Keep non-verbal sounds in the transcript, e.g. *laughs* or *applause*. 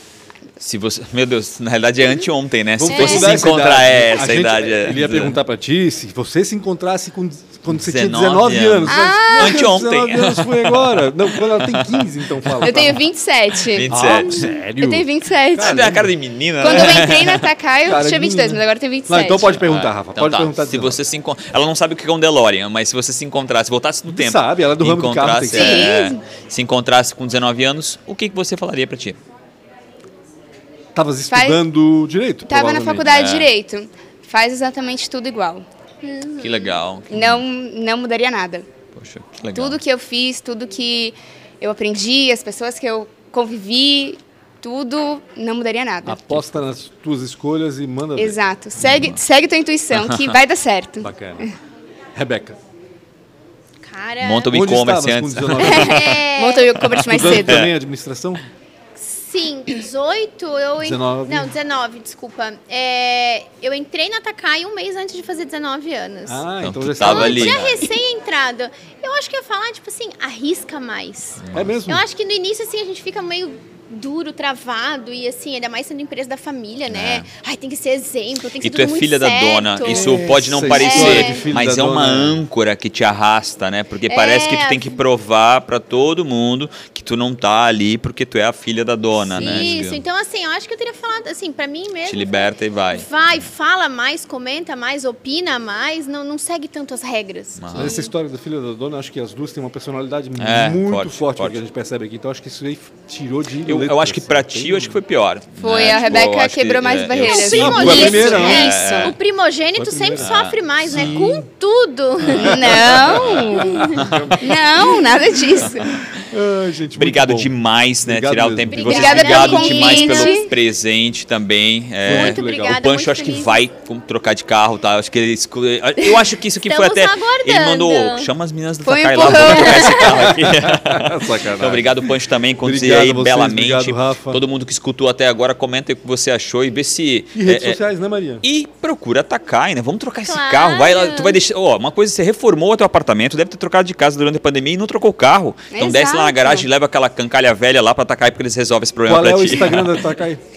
Se você, meu Deus, na realidade é anteontem, né? Se Vamos fosse mudar se essa encontrar idade. é, A essa gente- idade. é. Ele ia perguntar pra ti se você se encontrasse com, quando você tinha 19 19 anos. anos. Ah! Mas, meu Deus, Anteontem. 19 anos foi agora. Não, quando ela tem 15, então fala. Eu tenho Fala. 27. 27. Ah, sério? Eu tenho 27. Você tem a cara de menina, Quando né? *laughs* *laughs* eu entrei na Takai, eu Cara de tinha 22, menina. mas agora eu tenho 27. Não, então pode perguntar, Rafa. Então pode tá, perguntar. se você se encon... Ela não sabe o que é um DeLorean, mas se você se encontrasse, voltasse no tempo. Sabe, ela é do ramo do carro, tem encontrasse, que saber. é, Se encontrasse com 19 anos, o que, que você falaria pra ti? Estavas Faz- estudando direito? Tava na provavelmente. faculdade de É. Direito. Faz exatamente tudo igual. Que legal. Não, não mudaria nada. Poxa, que legal. Tudo que eu fiz, tudo que eu aprendi, as pessoas que eu convivi, tudo não mudaria nada. Aposta nas tuas escolhas e manda ver. Exato. Segue, segue tua intuição, que vai *laughs* dar certo. Bacana. Rebeca. Cara, Monta é o Onde estavas e-commerce com antes. *laughs* 19 anos? É. Monta o *laughs* comércio *laughs* mais Estudando cedo. também administração? Sim, 18 eu. en- 19. Não, 19, desculpa. É, eu entrei na Takai um mês antes de fazer 19 anos. Ah, Então então tu já tava estava ali. Tinha recém-entrado. Eu acho que ia falar, tipo assim, arrisca mais. É mesmo? Eu acho que no início, assim, a gente fica meio duro, travado, e assim, ainda mais sendo empresa da família, né? Ai, tem que ser exemplo, tem que É. E ser tu é tudo muito filha da certo. dona. Isso É, pode não essa parecer, história de filho mas da é uma dona. âncora que te arrasta, né? Porque parece que tu É. tem que provar pra todo mundo que tu não tá ali porque tu é a filha da dona, né? Isso, Digamos. então assim, eu acho que eu teria falado, assim, pra mim mesmo. Te liberta e vai. Vai, fala mais, comenta mais, opina mais, não, não segue tanto as regras. Mas Mas essa história da filha da dona, acho que as duas têm uma personalidade É, muito forte, forte, forte. que a gente percebe aqui. Então acho que isso aí tirou de. Eu, eu acho que pra ti, eu acho que foi pior. Foi, né? a Tipo, eu Rebeca acho que, quebrou mais é, eu barreiras. Não, sei Sim, primo- foi a isso, primeira, né? isso. É. O primogênito Foi a primeira. sempre sofre mais, né? Sim. Com tudo. *laughs* Não! Não, nada disso. Ah, gente, muito Obrigado bom. *laughs* demais, né? Obrigado Tirar o mesmo. tempo de vocês. Obrigada Obrigado pelo demais pelo convite. presente também. É, Muito legal. O obrigada, Pancho *laughs* Ah, muito acho que feliz. vai com- trocar de carro, tá? Acho que ele esco- Eu acho que isso aqui foi até. Estamos Ele aguardando. mandou. Chama as meninas do Foi um Takai lá, vamos empurrão. trocar esse carro *laughs* aqui. Sacanagem. Então, obrigado, Pancho, também, conduzir Obrigado aí a vocês, belamente. obrigado, Rafa. Todo mundo que escutou até agora, comenta aí o que você achou e vê se. E redes é, é, sociais, né, Maria? e procura atacar, né? Vamos trocar esse Claro. carro. Vai lá, tu vai deixar. Ó, uma coisa, você reformou o teu apartamento, deve ter trocado de casa durante a pandemia e não trocou o carro. Então Exato. desce lá na garagem e leva aquela cancalha velha lá pra atacar porque eles resolvem esse problema Qual é pra o ti. *laughs* Instagram da Takai?